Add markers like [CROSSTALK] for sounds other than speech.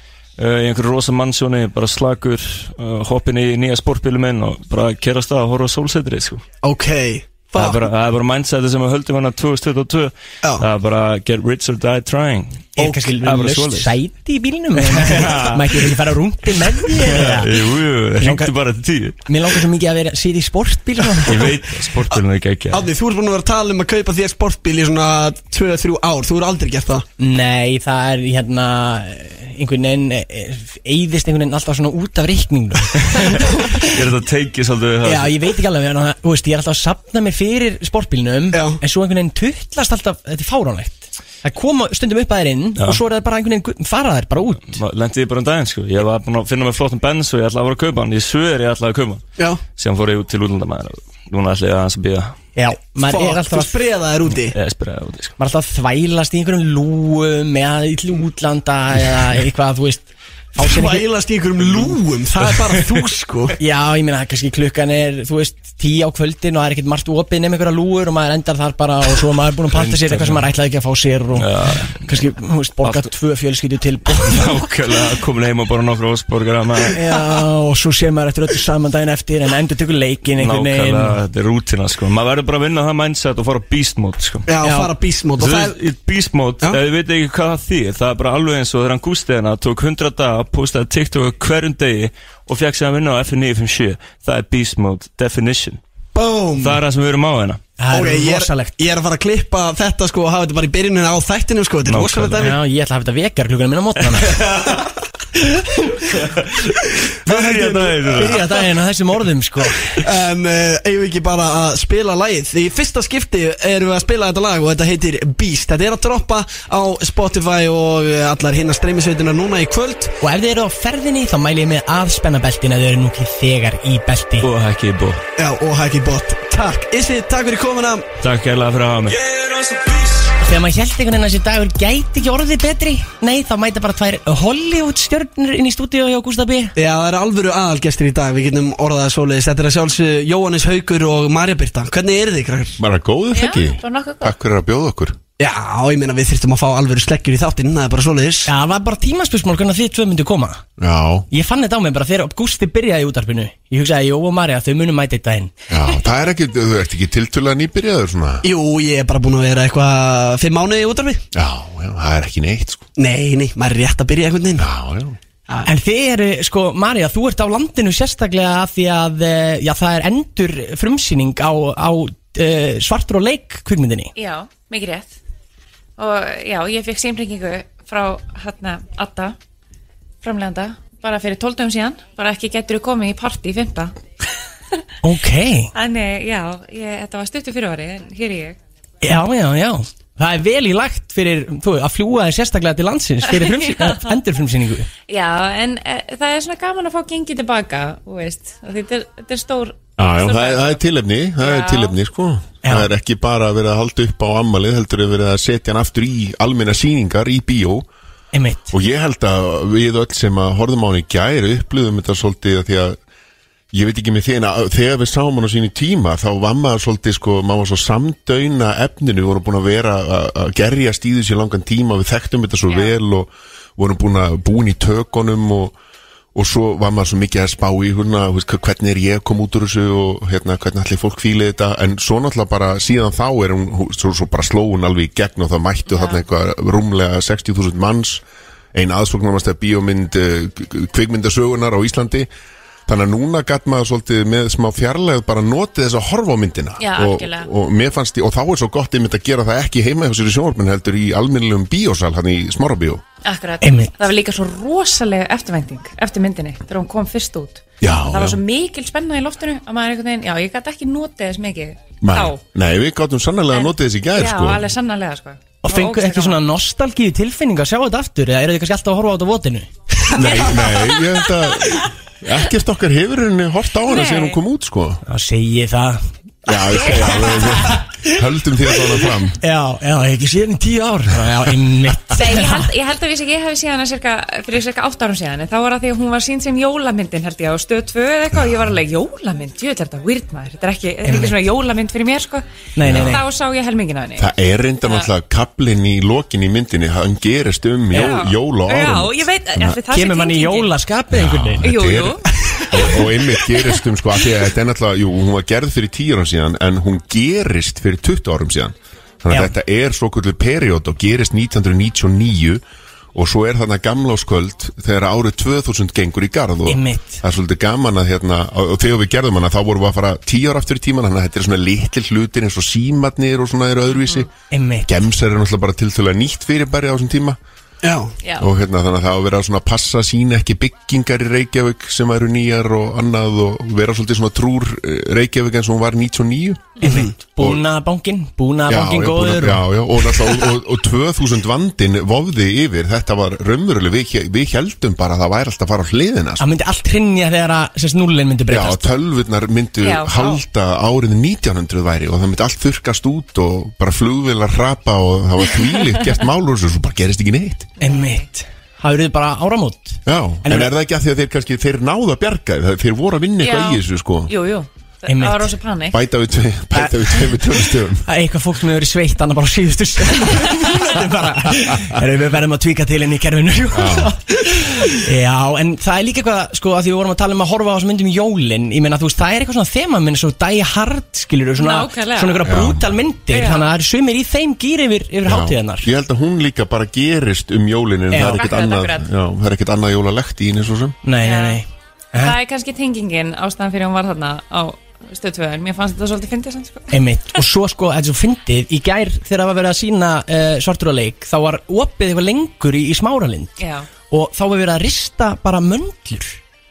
Í einhverju rosa mannsjóni Bara slagur uh, Hoppin í nýja sportbílu minn Og bara kera af stað að horfa á sólsetri sko. Ok, það, er fuck, bara, það er bara mindseti sem við höldum hann 2022 Já. Það er bara Get rich or die trying Er kannski Það er bara löst svoleiðis. sæti í bílnum Mætti ekki fara rúndin með því eða? [LAUGHS] Jú, jú, Langar- hengtu bara til tíu Mér langar svo mikið að vera sýri í sportbíl Ég veit sportbílun er ekki ekki Átni, þú ert búin að vera að tala um að kaupa þér sportbíl í svona 2-3 ár, þú eru aldrei gert það Nei, það er hérna einhvern veginn eh, eyðist einhvern veginn alltaf svona út af reikningnum Ég er þetta að teiki svolítið við það Já, ég veit ekki alveg en, þú veist, ég er alltaf að sapna mér fyrir sportbílnum Já. en svo einhvern veginn tuttlast alltaf þetta er fáránlegt Það koma stundum upp að þeir inn Já. og svo er það bara einhvern veginn fara þær bara út Lendi ég bara um daginn sko Ég var búin að finna mig flottan bens og ég ætlaði að voru að kaupa hann Ég svör ég ætlaði að kaupa hann Já, Síðan fór ég út til útlandamæður Núna ætla ég aðeins að býða Já, maður er fuck, alltaf þú að spreða þér úti Ég spyrjaði úti sko [LAUGHS] maður er alltaf að þvælast í einhverjum lúum eða í til útlanda eða eitthvað, þú veist fá sér einhver- Þvælast í einhverjum lúum, það er bara þú sko Já, ég meina, kannski klukkan er, þú veist, tíu á kvöldin og það er ekkert margt opið nema einhverja lúur og maður endar þar bara og svo er maður búin að panta sér eitthvað sem maður ætlaði ekki að fá sér og kannski, þú veist, borga tvö fjölskyldu til Nákvæmlega komin heim og bara nokkru ósborgar Já, og svo sé maður eftir öllu saman daginn eftir en endur tekur leikin einhvern veginn Nákvæmlega, þetta er rútina sko Maður verður bara að vinna það mindset og fara á beast mode sko Já, Já. fara bísmót og Þú það veist, í Beast mode, Já. ef þið veit ekki hvað það þýr Það er bara alveg eins og þegar hann gústi hérna Tók 100 daga, postaði TikTok á hverjum degi Og fekk sér að vinna á F957 Það er beast mode definition er BOOM Það er það sem við erum á hérna Það Ok, er ég er, rosalegt ég er að fara að klippa þetta sko og hafa þetta bara í byrjuninu á þættinu sko Þetta er Nákvæmlega. rosalega dæmi Já, ég ætla að hafa þetta vekjar klukkan minna [LAUGHS] mótnana Byrja daginn, þú veist. Byrja daginn á þessum orðum, sko En uh, eigum við ekki bara að spila lagið Í fyrsta skipti erum við að spila þetta lag og þetta heitir Beast Þetta er að droppa á Spotify og eh, allar hinna streymisveitina núna í kvöld Og ef þið eru á ferðinni, þá mæli ég með aðspenna beltin ef þið eru nú ekki þegar í belti Og ekki í bó Já, og Haki Bot Takk, Issi, takk fyrir komuna Takk kærlega fyrir að hafa mig Þegar maður held einhvern veginn að þessi dagur gæti ekki orðið betri Nei, þá mæta bara tvær Hollywood stjörnur inn í stúdíu hjá Gústa B Já, það eru alvöru aðalgestir í dag, við getum orðað svoleiðis Þetta er að sjálfsög Jóhannes Haugur og Marja Birta Hvernig eru þið, krakkar? Bara góður Já, ekki? bara nokkuð góð. Takk fyrir að bjóða okkur Já, ég meina við þyrftum að fá alvöru sleggjur í þáttinn, það er bara svoleiðis Já, það var bara tímaspörsmál hvernig þið tvö myndu koma Já, Ég fann þetta á mig bara þegar Gústi byrjaði í útarpinu Ég hugsaði að Jó og Marja, þau munum mæta þetta inn já, það er ekki, þú ert ekki tiltölulega nýbyrjaður svona Jú, ég er bara búin að vera eitthvað fimm mánuði í útarfi Já, já, það er ekki neitt sko Nei, nei, maður er rétt að byrja einhvern veginn Já, já, En þið eru, sko, Marja, þú ert á landinu sérstaklega af því að eh, Já, það er endur frumsýning á, á uh, svartur og leik kvikmyndinni Já, mikið rétt og já, ég fekk símringingu frá hérna Adda framleganda, bara fyrir 12 dögum síðan bara ekki getur þú komið í partí í 5. Ok, Þannig, já, ég, þetta var stuttu fyrir ári en hér er ég já, já, já Það er vel í lagt fyrir, þú, að fljúa þér sérstaklega til landsins fyrir [LAUGHS] frumsýningu, endur frumsýningu Já, en e, það er svona gaman að fá gengið tilbaka, þú veist og þetta er, þetta er stór já, já stór það, er- það er tilefni, það er Já. tilefni sko Það er ekki bara verið að halda upp á ammalið heldur er verið að setja hann aftur í almenna sýningar í bíó einmitt og ég held að við öll sem að horfum á hann í gæri upplöðum þetta svolítið að því að ég veit ekki með þeina, þegar við sáum hann á sínu tíma þá var maður svolítið sko, maður var svo samdöina efninu, vorum búin að vera að- að gerja stíðu sér langan tíma við þekktum þetta svo vel og vorum búin að búin í tökunum og, og svo var maður svo mikið að spá í húnna, hvernig er ég að koma út úr þessu og hérna, hvernig allir fólk fílið þetta en svo náttúrulega bara síðan þá er hún hún- svo, svo bara sló hún alveg í gegn og það mættu þarna eitthvað rúmlega 60.000 manns ein aðsóknarmasta bíómynd eh, k- k- kvikmyndasögunar á Íslandi Þannig að núna gæt maður svolítið með smá fjarlæð bara notið þess að horfa á myndina Já, og, algjörlega. og, mér fannst, ég- og þá er svo gott einmitt að gera það ekki heima hjá sér í sjónvarpinu heldur í almennilegum bíósal hann í smárabíó Akkurat, Einmitt. það var líka svo rosalega eftirvænting eftir myndinni þegar hún kom fyrst út Já, Það var já. svo mikil spenna í loftinu að maður einhvern veginn, já ég gæti ekki notið þess mikið Nei, nei, við gáttum sannlega að notið þess í gæðir Já, sko. alveg sannarlega sko Og fengu ekki svona nostalgíu tilfinning að sjá þetta aftur Eða eru þið kannski alltaf að horfa á þetta á votinu? Nei, nei, ég held að ekkert okkar hefur henni hort á hana Nei. síðan hún kom út sko Já, segi ég það Já, ég segja, við, við höldum því að það fram Já, já, ég hef ekki séð henni í tíu ár Já, einmitt Nei, ég held, ég held að við ekki, ég hef séð hana cirka, fyrir cirka 8 árum síðan en þá var það því að hún var sín sem jólamyndin held ég á stöð 2 eða eitthvað og ég var alveg jólamynd, jú, þetta er weird maður þetta er ekki, þetta er ekki svona jólamynd fyrir mér sko Nei, nei, nei. Þá sá ég helmingin af henni Það er reynda náttúrulega kablin í lokin í myndinni, hann gerist um jó, jóla árum Já, ég veit, er það sé Kemur manni í tengingin? jólaskapið einhvern veginn Jú, Þetta jú, er- og, og einmitt gerist um sko af því að þetta er náttúrulega, jú, hún var gerð fyrir 10 árum síðan en hún gerist fyrir 20 árum síðan þannig að Já. þetta er svo kvöldur period og gerist 1999 og svo er þarna gamláskvöld þegar árið 2000 gengur í garð og Einmitt. það er svolítið gaman að hérna og og þegar við gerðum hana þá vorum við að fara 10 ára aftur í tíman þannig að þetta er svona litli hlutir eins og símatnir og svona eru öðruvísi Einmitt gemsar er náttúrulega bara tiltölulega nýtt fyrirbæri á þessum tíma Já já og hérna þannig að það á að vera svona að passa sína ekki byggingar í Reykjavík sem eru nýjar og annað og vera svolítið svona trúr eh, Reykjavík eins og hún var 99 Búnaðabankin, búnaðabankin Mm. já, búin góður að- já, já, og, náttúrulega- og, og, og 2000 vandin vofði yfir, þetta var raunveruleg við, við heldum bara að það væri alltaf að fara á hliðina sko. Það myndi allt hrinja þegar að sérst núlinn myndi Já, breytast tölvurnar myndu Já, já. halda árið 1900 væri og það myndi allt þurkast út og bara flugvilar hrapa og það var kvílitt gert málur og svo bara gerist ekki neitt Einmitt Það eru bara áramót Já, en, er það ekki að því að þeir kannski, þeir náðu að bjarga þeir, þeir voru að vinna eitthvað í þessu sko Jú, jú, það Einmitt. það var rosa panik bæta við [LAUGHS] tve, bæta við tveimur [LAUGHS] tölustöfum Það er eitthvað fólk sem hefur verið sveitt annað bara á síðustu Þetta er bara Erum við verðum að tvíka til henni í kerfinu sko. Já, en það er líka eitthvað sko að því við vorum að tala um að horfa á þessum myndum í jólin Ég meina þú veist, það er eitthvað svona þema minn svo Die Hard skilur svona, Nákvæmlega. svona eitthvað Já. brútal myndir Já. þannig að það eru sumir í þeim gýr yfir, yfir hátíðarnar ég held að hún líka bara gerist um jólinin Já. það er ekkert Akkurat, annað, akkurat. já, það er ekkert annað jólalegt í henni svo sem Nei, nei, nei Það er kannski tengingin ástæðan fyrir hún var þarna á stöðtvöðun Mér fannst þetta svolítið fyndið sann sko. Einmitt, og svo sko, þetta er svo fyndið Í gær þegar það var verið að sína uh, svartur á leik Þá var opið eitthvað lengur í, í smáralind Já, Og þá var verið að rista bara möndlur